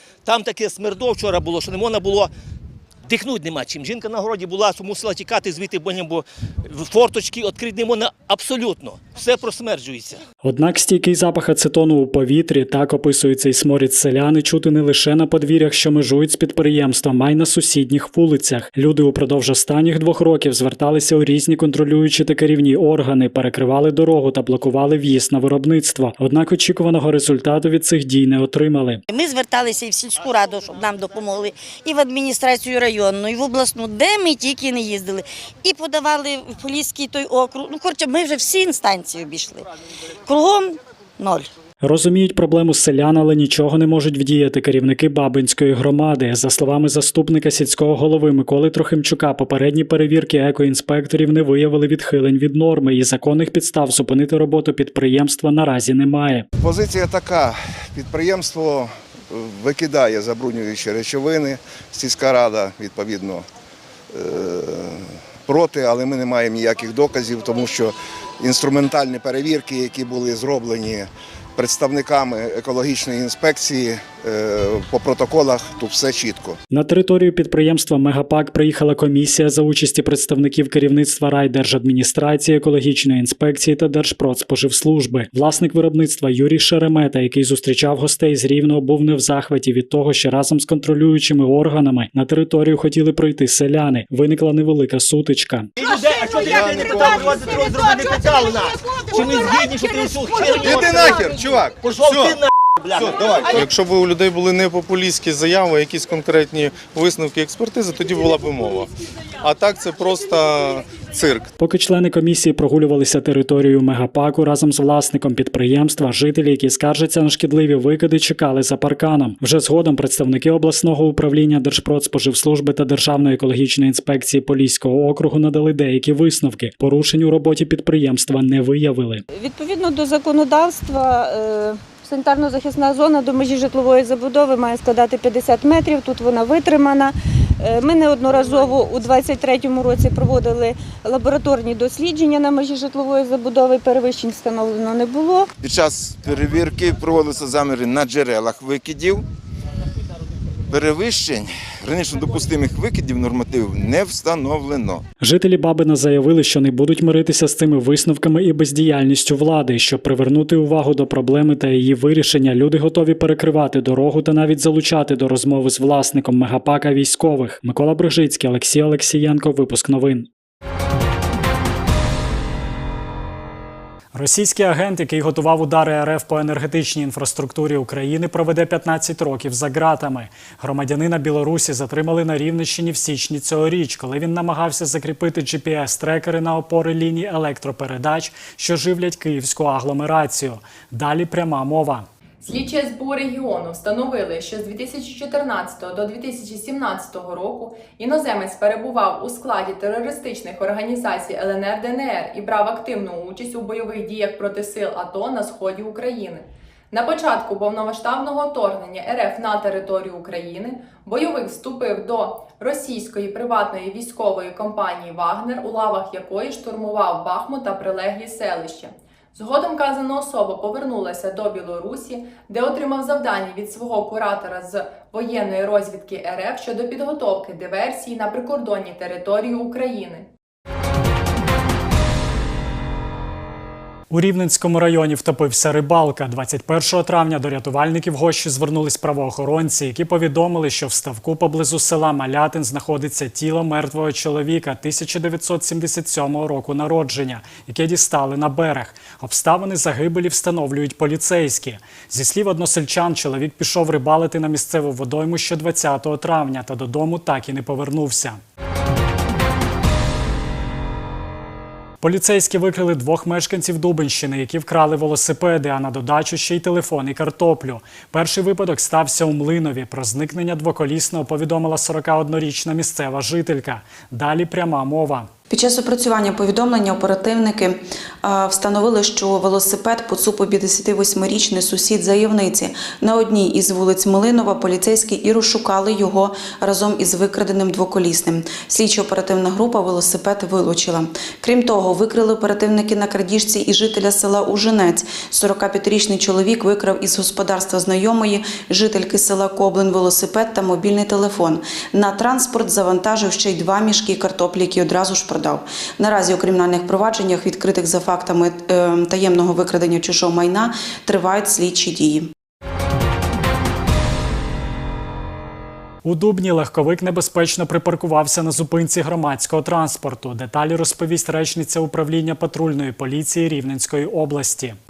Там таке смердо вчора було, що не можна було дихнути нема чим. Жінка на городі була, мусила тікати звідти, бо форточки відкрити не можна абсолютно. Все просмерджується. Однак стійкий запах ацетону у повітрі так описує цей сморід селяни чути не лише на подвір'ях, що межують з підприємством, а й на сусідніх вулицях. Люди упродовж останніх двох років зверталися у різні контролюючі та керівні органи, перекривали дорогу та блокували в'їзд на виробництво. Однак очікуваного результату від цих дій не отримали. Ми зверталися і в сільську раду, щоб нам допомогли, і в адміністрацію районну, і в обласну, де ми тільки не їздили. І подавали в Поліський той округ. Ну, коротше, ми вже всі інстанції обійшли. Кругом ноль. Розуміють проблему селян, але нічого не можуть вдіяти керівники Бабинської громади. За словами заступника сільського голови Миколи Трохимчука, попередні перевірки екоінспекторів не виявили відхилень від норми, і законних підстав зупинити роботу підприємства наразі немає. Позиція така: підприємство викидає забруднюючі речовини, сільська рада відповідно е, проти, але ми не маємо ніяких доказів, тому що інструментальні перевірки, які були зроблені представниками екологічної інспекції е, по протоколах, тут все чітко. На територію підприємства Мегапак приїхала комісія за участі представників керівництва райдержадміністрації, екологічної інспекції та Держпродспоживслужби. Власник виробництва Юрій Шеремета, який зустрічав гостей з Рівного, був не в захваті від того, що разом з контролюючими органами на територію хотіли пройти селяни. Виникла невелика сутичка. А що ти не питав, у вас зробили спеціально нас? Чи ми згідні, що ти усю? Іди нахер, чувак! Пошел все. ты на. Якщо б у людей були не популістські заяви, якісь конкретні висновки експертизи, тоді була б мова. А так це просто цирк. Поки члени комісії прогулювалися територією мегапаку разом з власником підприємства, жителі, які скаржаться на шкідливі викиди, чекали за парканом. Вже згодом представники обласного управління Держпродспоживслужби та Державної екологічної інспекції Поліського округу надали деякі висновки. Порушень у роботі підприємства не виявили. Відповідно до законодавства, е, санітарно-захисна зона до межі житлової забудови має складати 50 метрів. Тут вона витримана. Е, Ми неодноразово у 2023 році проводили лабораторні дослідження на межі житлової забудови. Перевищень встановлено не було. Під час перевірки проводилися заміри на джерелах викидів. Перевищень гранично допустимих викидів нормативів не встановлено. Жителі Бабина заявили, що не будуть миритися з цими висновками і бездіяльністю влади. Щоб привернути увагу до проблеми та її вирішення, люди готові перекривати дорогу та навіть залучати до розмови з власником мегапака військових. Микола Брижицький, Олексій Олексієнко. Випуск новин. Російський агент, який готував удари РФ по енергетичній інфраструктурі України, проведе 15 років за ґратами. Громадянина Білорусі затримали на Рівненщині в січні цьогоріч, коли він намагався закріпити GPS-трекери на опори ліній електропередач, що живлять київську агломерацію. Далі пряма мова. Слідчі СБУ регіону встановили, що з 2014 до 2017 року іноземець перебував у складі терористичних організацій ЛНР ДНР і брав активну участь у бойових діях проти сил АТО на сході України. На початку повномасштабного вторгнення РФ на територію України бойовик вступив до російської приватної військової компанії Вагнер, у лавах якої штурмував Бахмут та прилеглі селища. Згодом казана особа повернулася до Білорусі, де отримав завдання від свого куратора з воєнної розвідки РФ щодо підготовки диверсії на прикордонній території України. У Рівненському районі втопився рибалка. 21 травня до рятувальників гощі звернулись правоохоронці, які повідомили, що в ставку поблизу села Малятин знаходиться тіло мертвого чоловіка 1977 року народження, яке дістали на берег. Обставини загибелі встановлюють поліцейські. Зі слів односельчан, чоловік пішов рибалити на місцеву водойму ще 20 травня та додому так і не повернувся. Поліцейські викрили двох мешканців Дубенщини, які вкрали велосипеди, а на додачу ще й телефон і картоплю. Перший випадок стався у Млинові. Про зникнення двоколісного повідомила 41-річна місцева жителька. Далі пряма мова. Під час опрацювання повідомлення оперативники е, встановили, що велосипед поцупив 58-річний сусід заявниці. На одній із вулиць Милинова поліцейські і розшукали його разом із викраденим двоколісним. Слідчо-оперативна група велосипед вилучила. Крім того, викрили оперативники на крадіжці і жителя села Ужинець. 45-річний чоловік викрав із господарства знайомої жительки села Коблин велосипед та мобільний телефон. На транспорт завантажив ще й два мішки картоплі, які одразу ж продав. Наразі у кримінальних провадженнях, відкритих за фактами е, таємного викрадення чужого майна, тривають слідчі дії. У Дубні легковик небезпечно припаркувався на зупинці громадського транспорту. Деталі розповість речниця управління патрульної поліції Рівненської області.